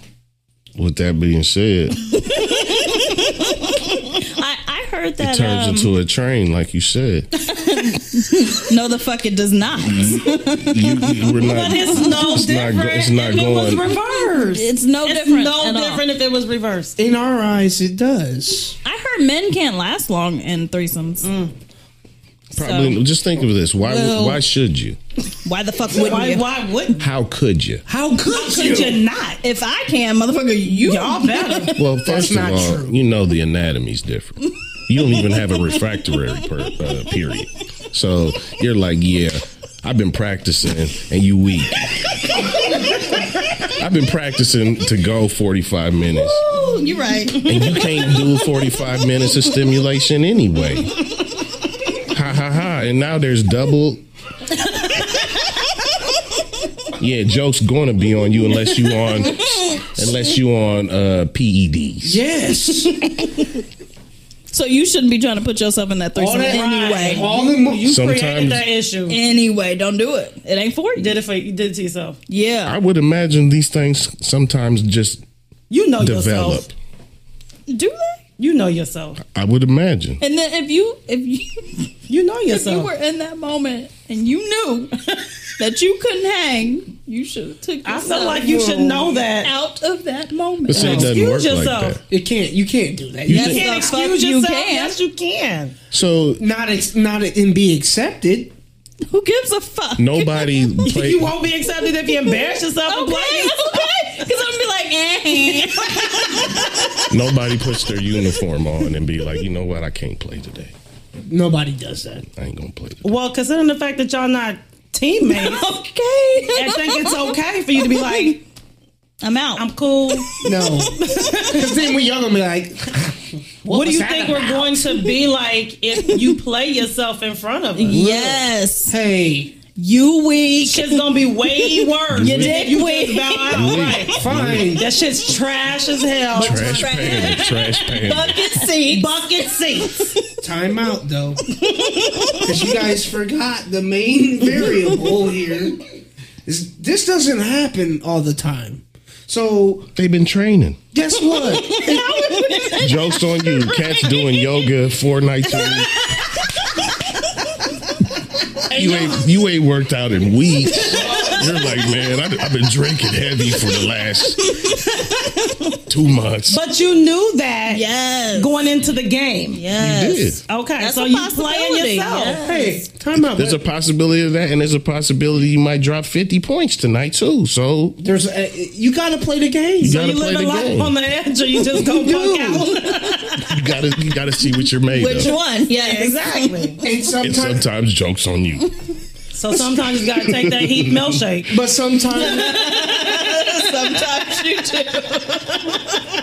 with that being said, I, I heard it that. turns um, into a train, like you said. uh, no, the fuck it does not. Mm-hmm. You, you were not. It's no It's not, different. go, it's not if it was going. reversed. It's no It's different. no at all. different if it was reversed. In our eyes, it does. I heard men can't last long in threesomes. Mm. Probably. Just think of this. Why? why should you? Why the fuck wouldn't Why? you? Why wouldn't? How could you? How could, Could you not? If I can, motherfucker, you Y'all better. Well, first of not all, true. you know the anatomy's different. You don't even have a refractory per, uh, period. So you're like, yeah, I've been practicing, and you weak. I've been practicing to go 45 minutes. You're right. And you can't do 45 minutes of stimulation anyway. Ha ha ha. And now there's double. Yeah, joke's gonna be on you unless you on unless you on uh PEDs. Yes. So you shouldn't be trying to put yourself in that All threesome that anyway. All the mo- you Created Sometimes that issue. Anyway, don't do it. It ain't for you. Did it for you did it to yourself. Yeah. I would imagine these things sometimes just You know develop. yourself. Do they? You know yourself. I would imagine. And then if you if you You know if you yourself. were in that moment and you knew that you couldn't hang, you should have took I yourself feel like you should know that. out of that moment. But see, it doesn't work like Excuse yourself. that. It can't. You can't do that. You Yes, think- the Can't fuck excuse you yourself. can. Yes, you can. So Not ex- not and be accepted. Who gives a fuck? nobody play, You won't be accepted if you embarrass yourself in Okay, public. okay. Because I'm gonna be like, eh. nobody puts their uniform on and be like, you know what, I can't play today. Nobody does that. I ain't gonna play today. Well, considering the fact that y'all not teammates, okay. I think it's okay for you to be like, I'm out. I'm cool. No. Because then when y'all gonna be like, What, do was you that think we're going to be like if you play yourself in front of us? yes. hey, You weak. Shit's gonna be way worse. Your than dick if you weak. just bow out. Right. fine. That shit's trash as hell. Trash panda, trash panda. Bucket seat. Bucket seats. Time out though. Because you guys forgot the main variable here. Is this doesn't happen all the time. So They've been training. guess what? Jokes on you. Cats doing yoga four nights a week. You ain't you ain't worked out in weeks. You're like, man, I, I've been drinking heavy for the last two months. But you knew that Yes. going into the game. Yes. did. Okay, That's so a you playing possibility, yourself. yeah. hey, time out. There's a possibility of that, and there's a possibility you might drop 50 points tonight too. So There's a, you gotta play the game. you Are gotta you play the living life game. on the edge, or you just go do. fuck out? you gotta you gotta see what you're made Which of. one? Yes. Exactly. and And sometimes, sometimes jokes on you. So sometimes you gotta take that heat milkshake. but sometimes Sometimes you do.